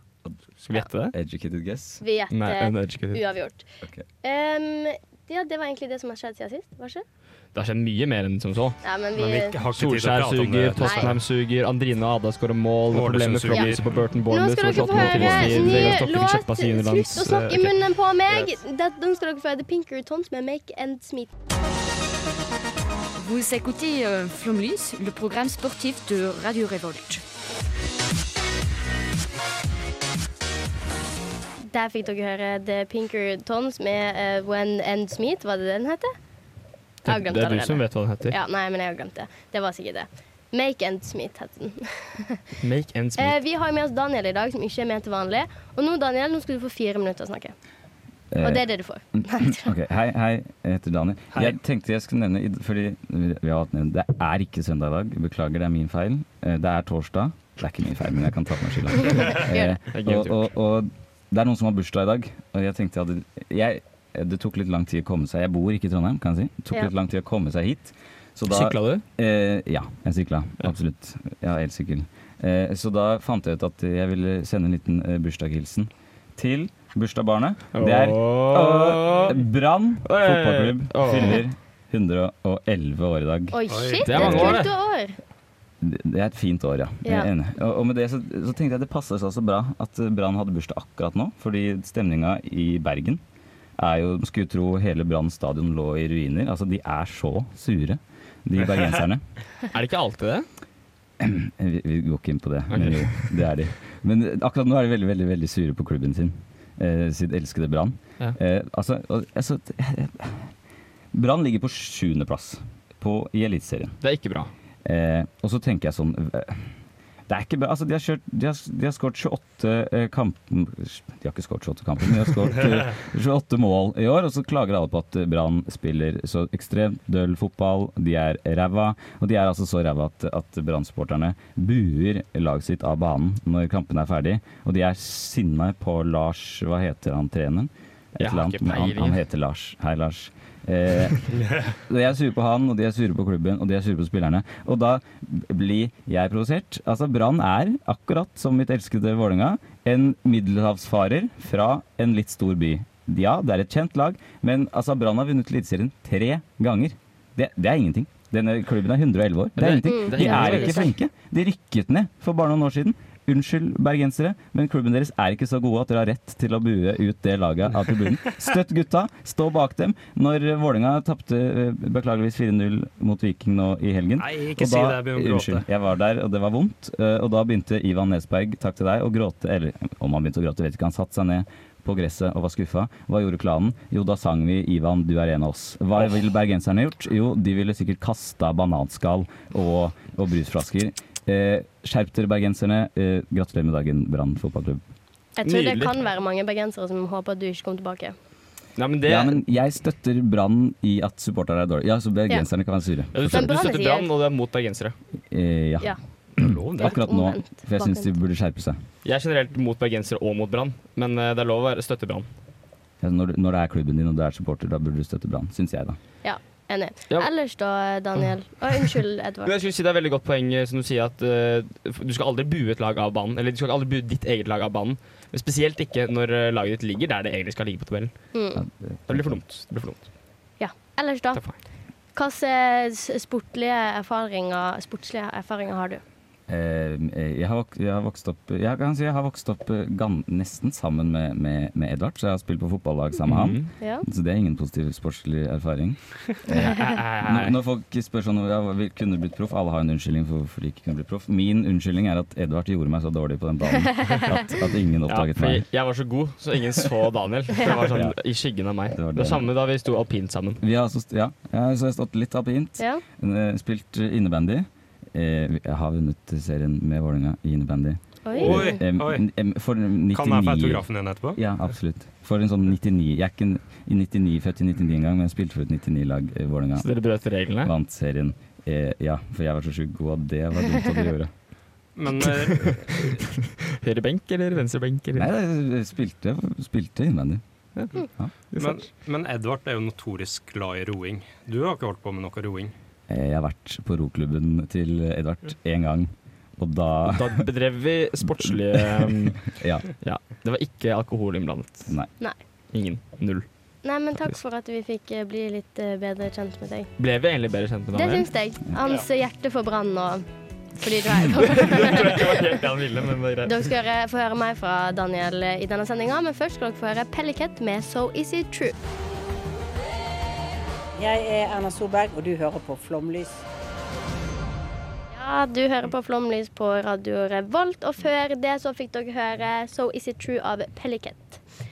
Skal vi gjette det? Educated guess? Vi Nei, gjetter uneducated. uavgjort. Ok. Ehm, ja, det var egentlig det som har skjedd siden sist. Var det ikke? Det har skjedd mye mer enn som så. Ja, men vi, Men vi ikke- har ikke tid til å Solskjær prate om suger, det. eh, Tottenham suger, Andrine og Ada skårer mål. Ålesund Problemer suger. fra Brise på Burton Nå Bournemouth. skal dere få høre ny låt. Slutt å snakke i munnen på meg! Det, nå skal dere få høre The Pinker Tons med Make and Smith. Vous écoutez euh, Flomlys, le programme sportif de Radio Révolte. Der fikk dere høre The Pinker Tons med eh, When Ends Meet. Var det den heter? Jeg har glemt Det er du allerede. som vet hva den heter. Ja, nei, men jeg har glemt det. Det var sikkert det. Make Ends Meet het den. Make ends meet. Eh, vi har med oss Daniel i dag, som ikke er med til vanlig. Og nå, Daniel, nå skal du få fire minutter å snakke. Og det er det du får. Eh, Mm. Ok, Hei, hei. Jeg heter Daniel. Hei. Jeg tenkte jeg skulle nevne i- Fordi vi har hatt nevnt, det er ikke søndag i dag. Beklager, det er min feil. Eh, Det er torsdag. Det er ikke min feil, men jeg kan ta på meg skylda. Det Eh, er og, gøy og, og det er noen som har bursdag i dag, og jeg tenkte jeg hadde jeg, Det tok litt lang tid å komme seg Jeg bor ikke i Trondheim, kan jeg si. Det tok Ja. litt lang tid å komme seg hit. Så da- Sykla du? Eh, ja, jeg sykla. Absolutt. Jeg har elsykkel. Eh, så da fant jeg ut at jeg ville sende en liten eh, bursdagshilsen til Bursdagsbarnet. Det er Åh, Brann fotballklubb. Åh. Fyller 111 år i dag. Oi, shit, Det det er er et mange år, det. kult år. Det det er et fint år, ja. Jeg Ja. er enig. Og, og med det så, så tenkte jeg det passer seg så bra at eh, Brann hadde bursdag akkurat nå. Fordi stemninga i Bergen er jo Man skulle tro hele Brann stadion lå i ruiner. Altså, de er så sure, de bergenserne. Er det ikke alltid det? Vi, vi går ikke inn på det, men jo, det er de. Men akkurat nå er de veldig, veldig, veldig sure på klubben sin. Eh, sitt elskede Brann. Ja. Eh, altså, og- altså eh, Brann ligger på sjuendeplass på- i Eliteserien. Det er ikke bra. Eh, og så tenker jeg sånn eh, Det er ikke bra. Altså, de har, kjørt, de har, de har skåret 28 eh, kampen De har ikke skåret 28 kamper, men de har skåret eh, 28 mål i år. Og så klager alle på at eh, Brann spiller så ekstremt døll fotball. De er ræva. Og de er altså så ræva at, at Brann-supporterne buer laget sitt av banen når kampen er ferdig. Og de er sinna på Lars Hva heter han treneren? Et Jeg har eller annet, ikke men han, peiling. han heter Lars. Hei, Lars. Eh, de er sure på han, og de er sure på klubben, og de er sure på spillerne. Og da blir jeg provosert. Altså, Brann er, akkurat som mitt elskede Vålerenga, en middelhavsfarer fra en litt stor by. Ja, det er et kjent lag, men altså, Brann har vunnet Eliteserien tre ganger. Det, det er ingenting. Denne klubben er 111 år. Det er ingenting. det er De er ingenting. ikke flinke. De rykket ned for bare noen år siden. Unnskyld, bergensere, men klubben deres er ikke så gode at dere har rett til å bue ut det laget av tribunen. Støtt gutta, stå bak dem. Når Vålerenga tapte eh, beklageligvis 4-0 mot Viking nå i helgen Nei, og ikke si det, jeg begynner å gråte. Unnskyld, jeg var der, og det var vondt. eh, Og da begynte Ivan Nesberg, takk til deg, å gråte. Eller om han begynte å gråte, vet ikke. Han satte seg ned på gresset og var skuffa. Hva gjorde klanen? Jo, da sang vi 'Ivan, du er en av oss'. Hva ville bergenserne gjort? Jo, de ville sikkert kasta bananskall og, og brusflasker. Eh, skjerp dere, bergenserne. Eh, gratulerer med dagen, Brann fotballklubb. Jeg tror det Nydelig. kan være mange bergensere som håper at du ikke kommer tilbake. Nei, men det Ja, men jeg støtter Brann i at supportere er dårlige. Ja, så bergenserne kan være sure. Ja, du, Men støtter, du Brann støtter sier- Brann, og det er mot bergensere. Eh, ja, Ja. akkurat nå. Omvendt, For jeg syns de bakvendt. burde skjerpe seg. Jeg er generelt mot bergensere og mot Brann, men eh, det er lov å være støtte Brann. Ja, når, når det er klubben din og du er supporter, da burde du støtte Brann, syns jeg, da. Ja, enig. Ja. Ellers da, Daniel Å, Unnskyld, Men Edvard. jeg skulle si Det er veldig godt poeng eh, som du sier at eh, du skal aldri bue et lag av banen. Eller du skal aldri bue ditt eget lag av banen. Men spesielt ikke når eh, laget ditt ligger der det egentlig skal ligge på tabellen. Ja, Det blir for dumt. Det blir for dumt. Mm. Ja. Ellers da, Takk for meg. hvilke sportlige erfaringer, sportslige erfaringer har du? Eh, jeg, har, vok- jeg har vokst opp Jeg kan si jeg har vokst opp eh, gan, nesten sammen med, med, med Edvard, så jeg har spilt på fotballag sammen med Mhm. han. Ja. Så det er ingen positiv sportslig erfaring. Når, når folk spør sånn ja, hva- vi kunne blitt proff, alle har en unnskyldning for hvorfor de ikke kunne blitt proff. Min unnskyldning er at Edvard gjorde meg så dårlig på den banen at, at ingen Ja, oppdaget fordi meg. jeg var så god, så ingen så Daniel. For jeg var sånn Ja. i skyggen av meg. Det var Det, det. samme da vi sto alpint sammen. Vi har altså, st- ja, ja, så jeg har stått litt alpint. ja. Eh, Spilt eh, innebandy. Eh, vi- Jeg har vunnet serien med Vålerenga i innebandy. Oi. Oi, Em, oi. em, For Kan jeg få 99 autografen din etterpå? Ja, absolutt. For en sånn 99 Jeg er ikke en, i 99, født i 99 engang, men jeg spilte for et 99-lag i Vålerenga. Så dere brøt reglene. Vant serien. Eh, ja, for jeg var så sjukt god at det var dumt at de gjorde. Men eh, Høyre benk eller venstre benk? Nei, Eller? jeg spilte, spilte innvendig. Men, men Edvard er jo notorisk glad i roing. Du har ikke holdt på med noe roing. Eh, jeg har vært på roklubben til Edvard én gang, og da Da bedrev vi sportslige um, Ja. Ja. Det var ikke alkohol innblandet. Nei. Nei. Ingen. Null. Nei, men takk for at vi fikk eh, bli litt eh, bedre kjent med deg. Ble vi egentlig bedre kjent med Det Daniel? syns jeg. Hans hjerte får brann nå. Fordi du er her. Dere skal høre, få høre meg fra Daniel eh, i denne sendinga, men først skal dere få høre Pellicat med So Is It True. Jeg er Erna Solberg, og du hører på Flomlys. Ja, du hører på Flomlys på Radio Revolt, og før det så fikk dere høre So Is It True av Pellicat.